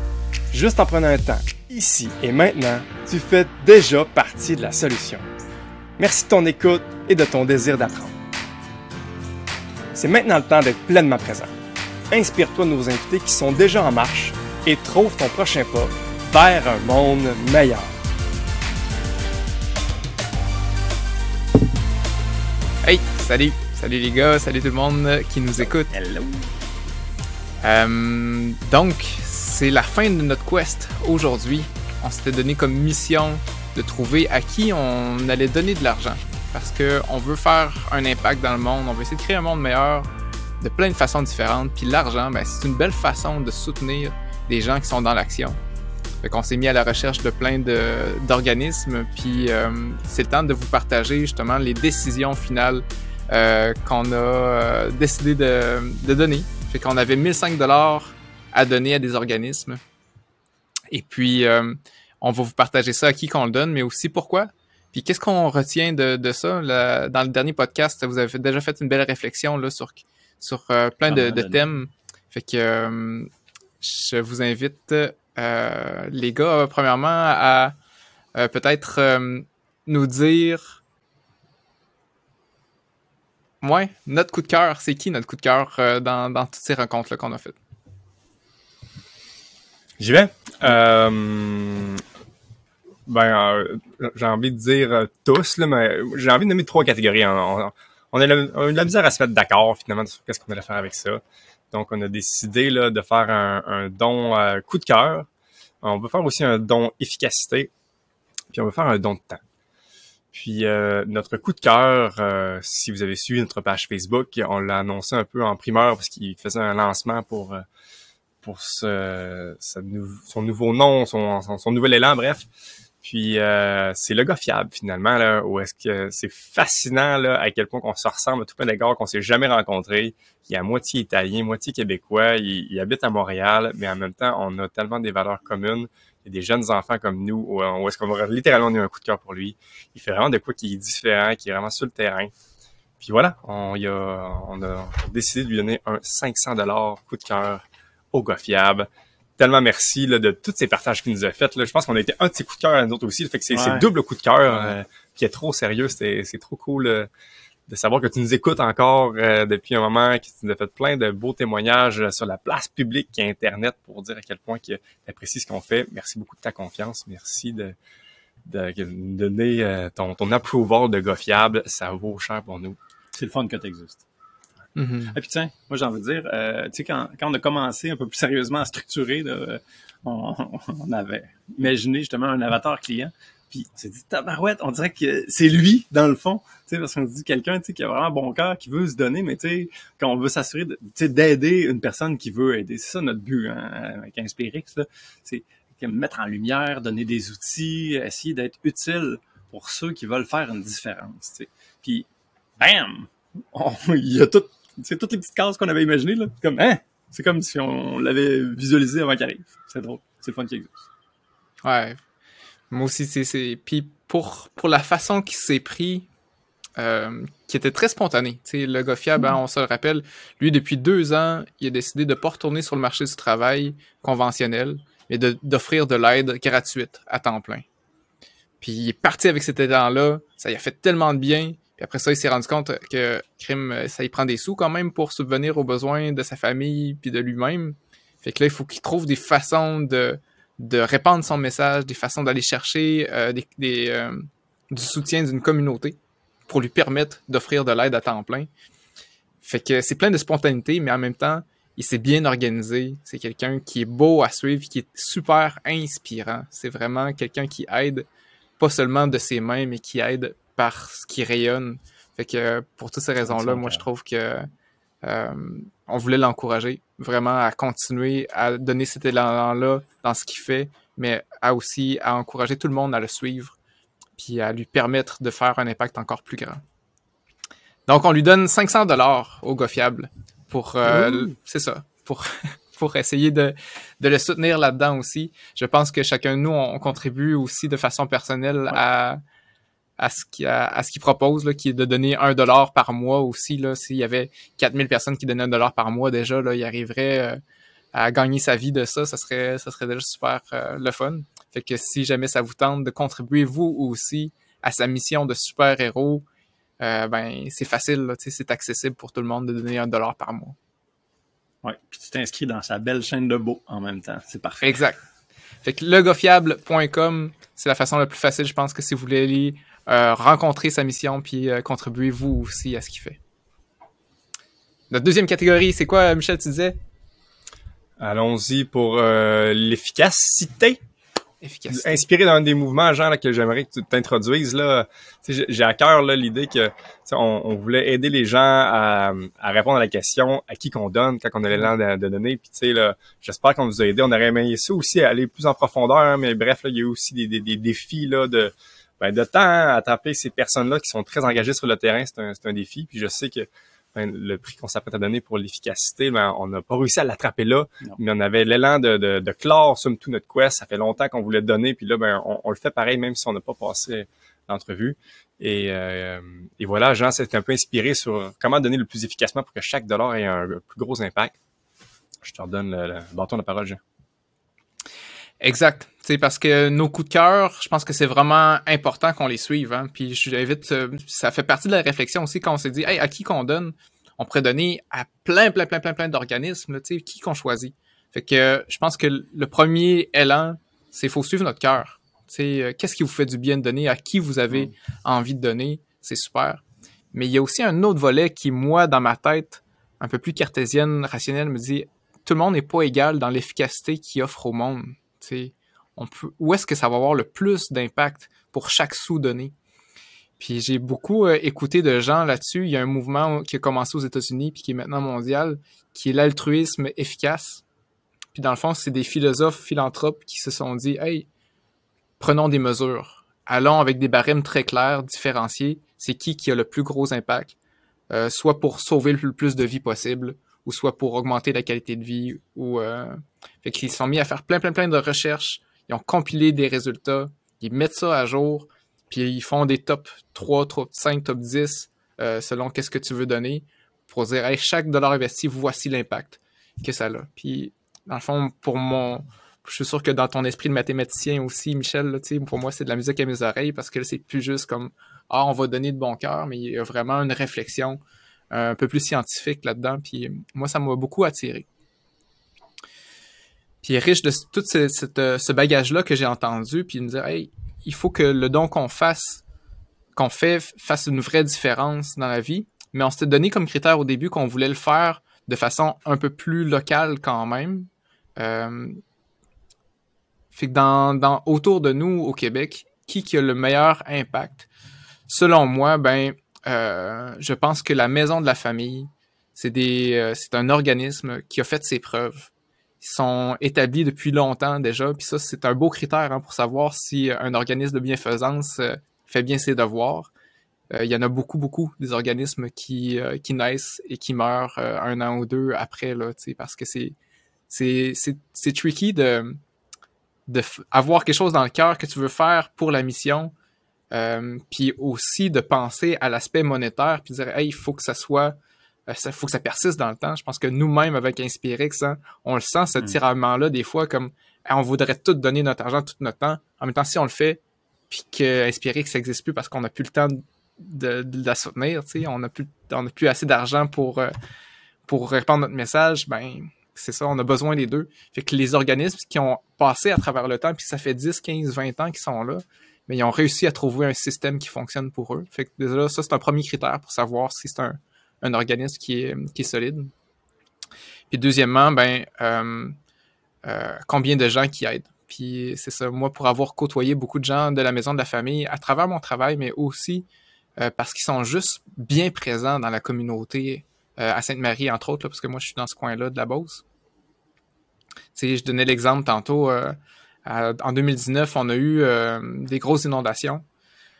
Juste en prenant un temps, ici et maintenant, tu fais déjà partie de la solution. Merci de ton écoute et de ton désir d'apprendre. C'est maintenant le temps d'être pleinement présent. Inspire-toi de nos invités qui sont déjà en marche et trouve ton prochain pas vers un monde meilleur. Hey, salut! Salut les gars, salut tout le monde qui nous écoute. Hello! Euh, donc, c'est la fin de notre quest aujourd'hui. On s'était donné comme mission de trouver à qui on allait donner de l'argent. Parce qu'on veut faire un impact dans le monde, on veut essayer de créer un monde meilleur de plein de façons différentes. Puis l'argent, ben, c'est une belle façon de soutenir des gens qui sont dans l'action. Fait qu'on s'est mis à la recherche de plein d'organismes, puis euh, c'est le temps de vous partager justement les décisions finales euh, qu'on a décidé de, donner. Fait qu'on avait 1005 dollars à donner à des organismes. Et puis, euh, on va vous partager ça à qui qu'on le donne, mais aussi pourquoi. Puis qu'est-ce qu'on retient de, de ça? Là, dans le dernier podcast, vous avez déjà fait une belle réflexion là, sur, sur plein de, de, thèmes. Fait que je vous invite euh, les gars, premièrement, à euh, peut-être euh, nous dire. Ouais, notre coup de cœur, c'est qui notre coup de cœur dans, dans, toutes ces rencontres-là qu'on a faites? J'y vais. ben, j'ai envie de dire tous, là, mais j'ai envie de nommer trois catégories. On, a, la, on, a, la, misère à se mettre d'accord finalement sur qu'est-ce qu'on allait faire avec ça. Donc, on a décidé là, de faire un, un don euh, coup de cœur. On veut faire aussi un don efficacité. Puis on veut faire un don de temps. Puis euh, notre coup de cœur, euh, si vous avez suivi notre page Facebook, on l'a annoncé un peu en primeur parce qu'il faisait un lancement pour euh, pour ce, son nouveau nom, son, son, nouvel élan, bref. Puis euh, c'est le gars fiable finalement là, où est-ce que c'est fascinant là à quel point qu'on se ressemble à tout plein d'égards qu'on s'est jamais rencontrés. Il est à moitié italien, moitié québécois. Il, habite à Montréal, mais en même temps on a tellement des valeurs communes. Il y a des jeunes enfants comme nous où, est-ce qu'on va littéralement eu un coup de cœur pour lui. Il fait vraiment de quoi qui est différent, qui est vraiment sur le terrain. Puis voilà, on, y a, on a décidé de lui donner un 500 dollars coup de cœur au gars fiable tellement merci là, de tous ces partages qu'il nous a fait. Là. Je pense qu'on a été un de ses coups de cœur à nous autres aussi. Fait que c'est double coup de cœur euh, qui est trop sérieux. C'est trop cool euh, de savoir que tu nous écoutes encore euh, depuis un moment, que tu nous as fait plein de beaux témoignages sur la place publique qui est Internet pour dire à quel point tu apprécies ce qu'on fait. Merci beaucoup de ta confiance. Merci de, de, donner ton, ton approval de gars fiable. Ça vaut cher pour nous. C'est le fun que tu existes. Mm-hmm. Et puis tiens, moi j'ai envie de dire, euh, tu sais, quand, quand on a commencé un peu plus sérieusement à structurer, là, on, on, avait imaginé justement un avatar client. Puis on s'est dit, tabarouette, on dirait que c'est lui, dans le fond. Tu sais, parce qu'on se dit quelqu'un tu sais, qui a vraiment bon cœur, qui veut se donner, mais tu sais, quand on veut s'assurer d'aider une personne qui veut aider, c'est ça notre but hein, avec Inspirix, c'est mettre en lumière, donner des outils, essayer d'être utile pour ceux qui veulent faire une différence. Tu sais. Puis, bam! il y a tout c'est toutes les petites cases qu'on avait imaginées, là. Comme, hein? C'est comme si on l'avait visualisé avant qu'il arrive. C'est drôle. C'est le fun qui existe. Ouais. Moi aussi, c'est, puis pour, pour la façon qu'il s'est pris, euh, qui était très spontané. sais, le gars fiable, hein, on se le rappelle, lui, depuis deux ans, il a décidé de pas retourner sur le marché du travail conventionnel, mais d'offrir de, l'aide gratuite à temps plein. Puis il est parti avec cet élan-là, ça lui a fait tellement de bien, après ça, il s'est rendu compte que crime, ça y prend des sous quand même pour subvenir aux besoins de sa famille puis de lui-même. Fait que là, il faut qu'il trouve des façons de, de répandre son message, des façons d'aller chercher euh, des, euh, du soutien d'une communauté pour lui permettre d'offrir de l'aide à temps plein. Fait que c'est plein de spontanéité, mais en même temps, il s'est bien organisé. C'est quelqu'un qui est beau à suivre, qui est super inspirant. C'est vraiment quelqu'un qui aide pas seulement de ses mains, mais qui aide ce qui rayonne. Fait que pour toutes ces raisons-là, moi je trouve que euh, on voulait l'encourager vraiment à continuer à donner cet élan-là dans ce qu'il fait, mais à aussi à encourager tout le monde à le suivre, puis à lui permettre de faire un impact encore plus grand. Donc on lui donne 500 dollars au gars fiable pour, euh, c'est ça, pour pour essayer de, de le soutenir là-dedans aussi. Je pense que chacun de nous on, contribue aussi de façon personnelle à à ce qu'il à ce qu'il propose là, qui est de donner un dollar par mois aussi là. S'il y avait 4000 personnes qui donnaient un dollar par mois déjà là, il arriverait euh, à gagner sa vie de ça. Ça serait ça serait déjà super euh, le fun. Fait que si jamais ça vous tente de contribuer vous aussi à sa mission de super héros, euh, ben c'est facile, c'est accessible pour tout le monde de donner un dollar par mois. Ouais, puis tu t'inscris dans sa belle chaîne de beau en même temps, c'est parfait. Exact. Fait que legofiable.com, c'est la façon la plus facile, je pense, que si vous voulez aller rencontrer sa mission puis euh, contribuer vous aussi à ce qu'il fait. Notre deuxième catégorie, c'est quoi, Michel, tu disais? Allons-y pour euh, l'efficacité. Efficacité. Inspiré d'un des mouvements, genre, là, que j'aimerais que tu t'introduises, là. J'ai à cœur l'idée que on, on, voulait aider les gens à, à, répondre à la question à qui qu'on donne quand on a l'élan de, de, donner. Puis tu sais là, j'espère qu'on vous a aidé. On aurait aimé ça aussi à aller plus en profondeur, hein, mais bref, là, il y a aussi des, des, des défis là de ben, de temps à taper ces personnes-là qui sont très engagées sur le terrain, c'est un, un, défi. Puis je sais que ben, le prix qu'on s'apprête à donner pour l'efficacité, ben, on n'a pas réussi à l'attraper là, non. mais on avait l'élan de, de, de clore, somme tout, notre quest. Ça fait longtemps qu'on voulait donner, puis là, ben, on, on, le fait pareil, même si on n'a pas passé l'entrevue. Et, euh, et voilà, Jean s'est un peu inspiré sur comment donner le plus efficacement pour que chaque dollar ait un, un plus gros impact. Je te redonne le, le bâton de parole, Jean. Exact. C'est parce que nos coups de cœur, je pense que c'est vraiment important qu'on les suive. Hein? Puis je l'invite, euh, ça fait partie de la réflexion aussi quand on s'est dit, hey, à qui qu'on donne, on pourrait donner à plein, plein, plein, plein, plein d'organismes. Tu sais, qui qu'on choisit. Fait que je pense que le premier élan, c'est faut suivre notre cœur. Tu sais, euh, qu'est-ce qui vous fait du bien de donner, à qui vous avez mm. envie de donner, c'est super. Mais il y a aussi un autre volet qui, moi, dans ma tête, un peu plus cartésienne, rationnelle, me dit, tout le monde n'est pas égal dans l'efficacité qu'il offre au monde on où est-ce que ça va avoir le plus d'impact pour chaque sous donné? Puis j'ai beaucoup euh, écouté de gens là-dessus. Il y a un mouvement qui a commencé aux États-Unis puis qui est maintenant mondial, qui est l'altruisme efficace. Puis dans le fond, c'est des philosophes, philanthropes qui se sont dit, hey, prenons des mesures. Allons avec des barèmes très clairs, différenciés. C'est qui qui a le plus gros impact, euh, soit pour sauver le plus de vies possible, ou soit pour augmenter la qualité de vie, ou euh, fait qu'ils se sont mis à faire plein, plein, plein de recherches. Ils ont compilé des résultats. Ils mettent ça à jour. Puis ils font des top 3, top 5, top 10 euh, selon qu'est-ce que tu veux donner pour dire, chaque dollar investi, voici l'impact que ça a. Puis, dans le fond, pour mon... Je suis sûr que dans ton esprit de mathématicien aussi, Michel, là, pour moi, c'est de la musique à mes oreilles parce que c'est plus juste comme, ah, on va donner de bon cœur, mais il y a vraiment une réflexion un peu plus scientifique là-dedans. Puis moi, ça m'a beaucoup attiré. Puis riche de tout ce, ce bagage-là que j'ai entendu, puis me dire, hey, il faut que le don qu'on fasse, qu'on fait, fasse une vraie différence dans la vie. Mais on s'était donné comme critère au début qu'on voulait le faire de façon un peu plus locale quand même. Euh, fait que dans, dans, autour de nous au Québec, qui qui a le meilleur impact? Selon moi, ben, euh, je pense que la Maison de la Famille, c'est euh, un organisme qui a fait ses preuves ils sont établis depuis longtemps déjà. Puis ça, c'est un beau critère hein, pour savoir si un organisme de bienfaisance euh, fait bien ses devoirs. Euh, il y en a beaucoup, beaucoup des organismes qui, euh, qui naissent et qui meurent un an ou deux après, là, parce que c'est tricky de, de avoir quelque chose dans le cœur que tu veux faire pour la mission, puis aussi de penser à l'aspect monétaire, puis dire, hey, il faut que ça soit il euh, faut que ça persiste dans le temps. Je pense que nous-mêmes, avec Inspirex, hein, on le sent, ce mm. tiraillement-là, des fois, comme on voudrait tout donner notre argent, tout notre temps. En même temps, si on le fait, puis que Inspirex n'existe plus parce qu'on n'a plus le temps de, de, la soutenir, on n'a plus, on a plus assez d'argent pour, euh, pour répandre notre message, ben c'est ça, on a besoin des deux. Fait que les organismes qui ont passé à travers le temps, puis ça fait 10, 15, 20 ans qu'ils sont là, mais ils ont réussi à trouver un système qui fonctionne pour eux. Déjà, ça, c'est un premier critère pour savoir si c'est un, organisme qui est, solide. Puis deuxièmement, ben, euh, euh, combien de gens qui aident? Puis c'est ça, moi, pour avoir côtoyé beaucoup de gens de la maison de la famille à travers mon travail, mais aussi euh, parce qu'ils sont juste bien présents dans la communauté à Sainte-Marie, entre autres, parce que moi, je suis dans ce coin-là de la Beauce. Tu je donnais l'exemple tantôt. En 2019, on a eu des grosses inondations